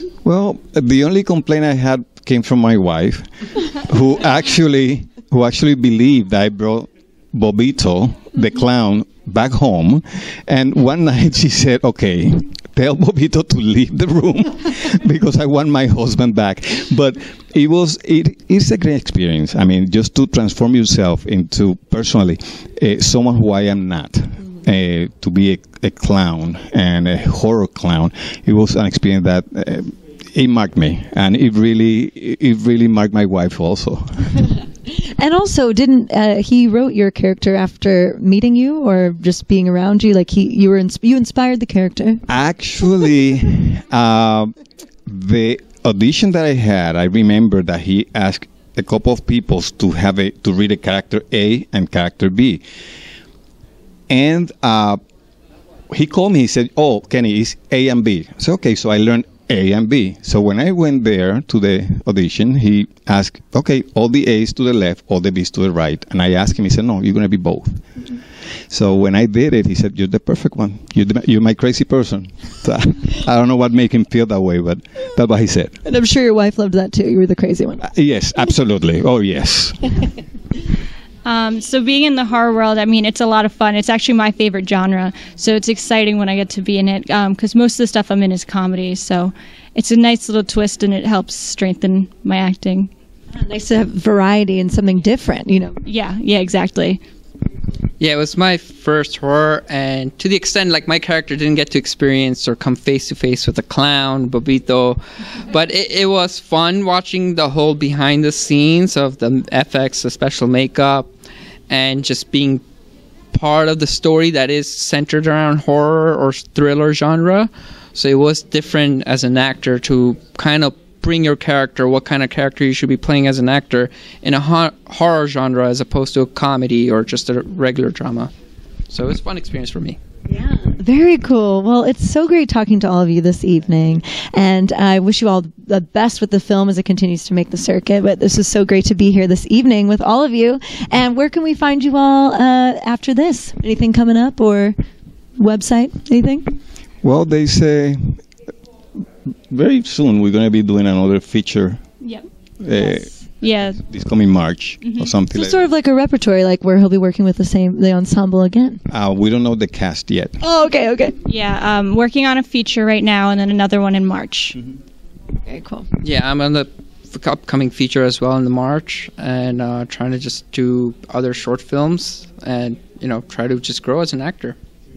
Well, the only complaint I had came from my wife, who actually who actually believed I brought Bobito, the clown, back home. And one night she said, "Okay, tell Bobito to leave the room because I want my husband back." But it was it is a great experience. I mean, just to transform yourself into personally uh, someone who I am not. Uh, to be a, a clown and a horror clown, it was an experience that uh, it marked me, and it really, it really marked my wife also. And also, didn't uh, he wrote your character after meeting you or just being around you? Like he, you were you inspired the character. Actually, uh, the audition that I had, I remember that he asked a couple of people to have a to read a character A and character B, and uh, he called me. He said, "Oh, Kenny, it's A and B." So okay, so I learned A and B. So when I went there to the audition, he asked, "Okay, all the A's to the left, all the B's to the right," and I asked him. He said, "No, you're going to be both." So when I did it, he said, "You're the perfect one. You're, the, you're my crazy person." So, I don't know what made him feel that way, but that's what he said. And I'm sure your wife loved that too. You were the crazy one. Uh, yes, absolutely. Oh, yes. Um, so being in the horror world, I mean, it's a lot of fun. It's actually my favorite genre, so it's exciting when I get to be in it because most of the stuff I'm in is comedy. So it's a nice little twist, and it helps strengthen my acting. Nice to have variety and something different. You know. Yeah, yeah, exactly. Yeah, it was my first horror, and to the extent like my character didn't get to experience or come face to face with a clown, Bobito, but it, it was fun watching the whole behind the scenes of the FX, the special makeup, and just being part of the story that is centered around horror or thriller genre. So it was different as an actor to kind of bring your character, what kind of character you should be playing as an actor in a ho- horror genre as opposed to a comedy or just a regular drama. So it was fun experience for me. Yeah, very cool. Well, it's so great talking to all of you this evening, and I wish you all the best with the film as it continues to make the circuit. But this is so great to be here this evening with all of you. And where can we find you all uh, after this? Anything coming up or website? Anything? Well, they say very soon we're going to be doing another feature Yep. uh, Yeah. this coming March or something So like sort of like a repertory, like where he'll be working with the same the ensemble again. that. Uh, we don't know the cast yet. Oh, okay, okay. Yeah. Um, working on a feature right now, and then another one in March. Very cool. Yeah, I'm on the upcoming feature as well in the March, and uh, trying to just do other short films, and you know, try to just grow as an actor.